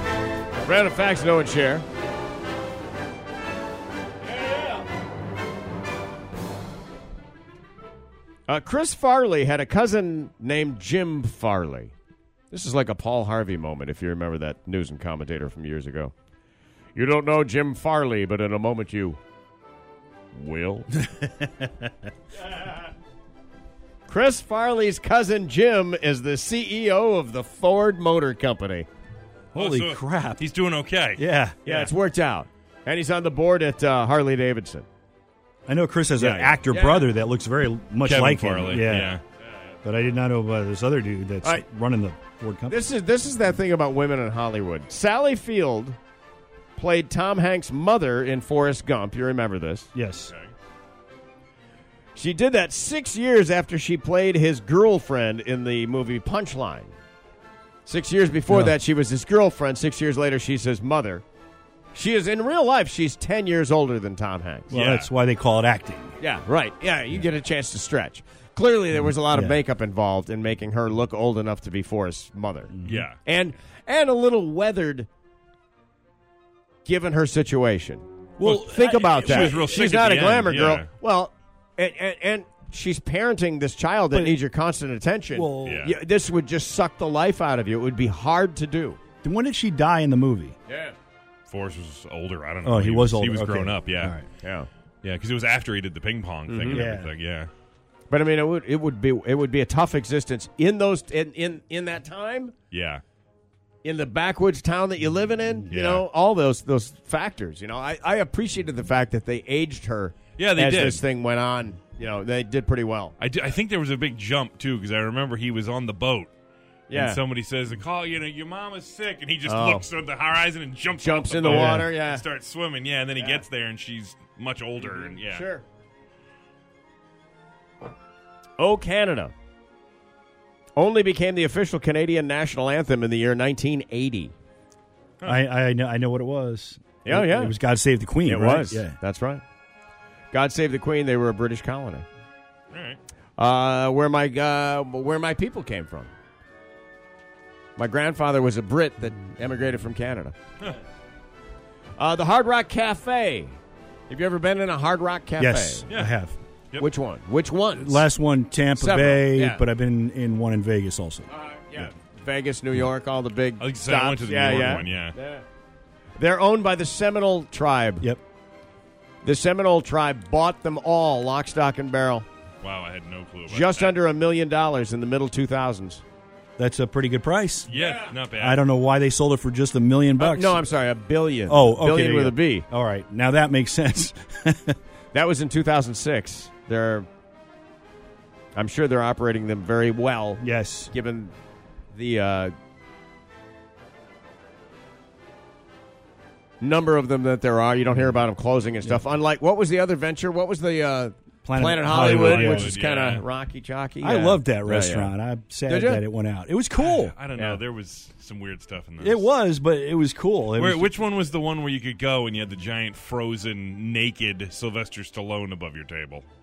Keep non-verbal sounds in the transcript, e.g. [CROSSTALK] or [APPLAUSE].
Random facts no one share. Uh, Chris Farley had a cousin named Jim Farley. This is like a Paul Harvey moment, if you remember that news and commentator from years ago. You don't know Jim Farley, but in a moment you will. Chris Farley's cousin Jim is the CEO of the Ford Motor Company. Holy Oh, so crap. He's doing okay. yeah. Yeah, it's worked out. And he's on the board at uh, Harley Davidson. I know Chris has Yeah, an yeah. actor Yeah. brother that looks very much Kevin like Farley, him. Yeah. yeah. But I did not know about this other dude that's All right. running the Ford company. This is this is that thing about women in Hollywood. Sally Field played Tom Hanks' mother in Forrest Gump. You remember this? yes. She did that six years after she played his girlfriend in the movie Punchline. Six years before Yeah. that, she was his girlfriend. Six years later, she's his mother. She is in real life. She's ten years older than Tom Hanks. Well, Yeah. that's why they call it acting. Yeah, right. Yeah, you get a chance to stretch. Clearly, there was a lot of Yeah. makeup involved in making her look old enough to be Forrest's mother, Mm-hmm. Yeah. and and a little weathered, given her situation. Well, think I- about she that. was real sick she's at not the a glamour end, yeah. girl. Well, and, and and she's parenting this child that But- needs your constant attention. Well- Yeah. Yeah, this would just suck the life out of you. It would be hard to do. Then when did she die in the movie? Forrest was older. I don't know. Oh, he was He older. was Okay. grown up. Yeah. All right. Mm-hmm. Yeah. Yeah, because it was after he did the ping pong thing and Yeah. everything. Yeah. But I mean, it would it would be it would be a tough existence in those in in, in that time. Yeah. in the backwoods town that you live in, you Yeah. know, all those those factors. You know, I, I appreciated the fact that they aged her. Yeah, they as did. this thing went on. You know, they did pretty well. I, do, I think there was a big jump, too, because I remember he was on the boat. Yeah, And somebody says, "Call you know your mama's sick," and he just Oh. looks at the horizon and jumps jumps off the in the boat water. and Yeah, starts swimming. Yeah, and then he Yeah. gets there and she's much older. And yeah, sure. Oh, Canada only became the official Canadian national anthem in the year 1980. I, I, know, I know what it was. Yeah, It- yeah. It was God Save the Queen. It right? was. Yeah. That's right. God save the Queen. They were a British colony. All right. uh, where my uh, where my people came from. My grandfather was a Brit that emigrated from [LAUGHS] Canada. uh, the Hard Rock Cafe. Have you ever been in a Hard Rock Cafe? Yes, Yeah. I have. Yep. Which one? Which one? Last one, Tampa Several, Bay, yeah. but I've been in one in Vegas also. Uh, yeah. Vegas, New York, all the big. I was gonna say, I stops. went to the New yeah, York yeah. one, yeah. They're owned by the Seminole tribe. Yep. The Seminole tribe bought them all, lock, stock, and barrel, Wow, I had no clue. About just that. under a million dollars in the middle 2000s. That's a pretty good price. Yeah, not bad. I don't know why they sold it for just a million Uh, bucks. no, I'm sorry, a billion. Oh, okay. billion there with you go. a B. All right. Now that makes [LAUGHS] sense. That was in 2006. They're, I'm sure they're operating them very well, yes. given the uh, number of them that there are. You don't hear about them closing and stuff. Unlike what was the other venture? What was the uh, Planet, Planet Hollywood, Hollywood, which is yeah. kind of rocky jockey. I loved that Yeah, yeah. restaurant. I'm sad Did ya? that it went out. It was cool. I don't know. Yeah. There was some weird stuff in this. It was, but it was cool. It Where, was- which one was the one where you could go and you had the giant frozen naked Sylvester Stallone above your table?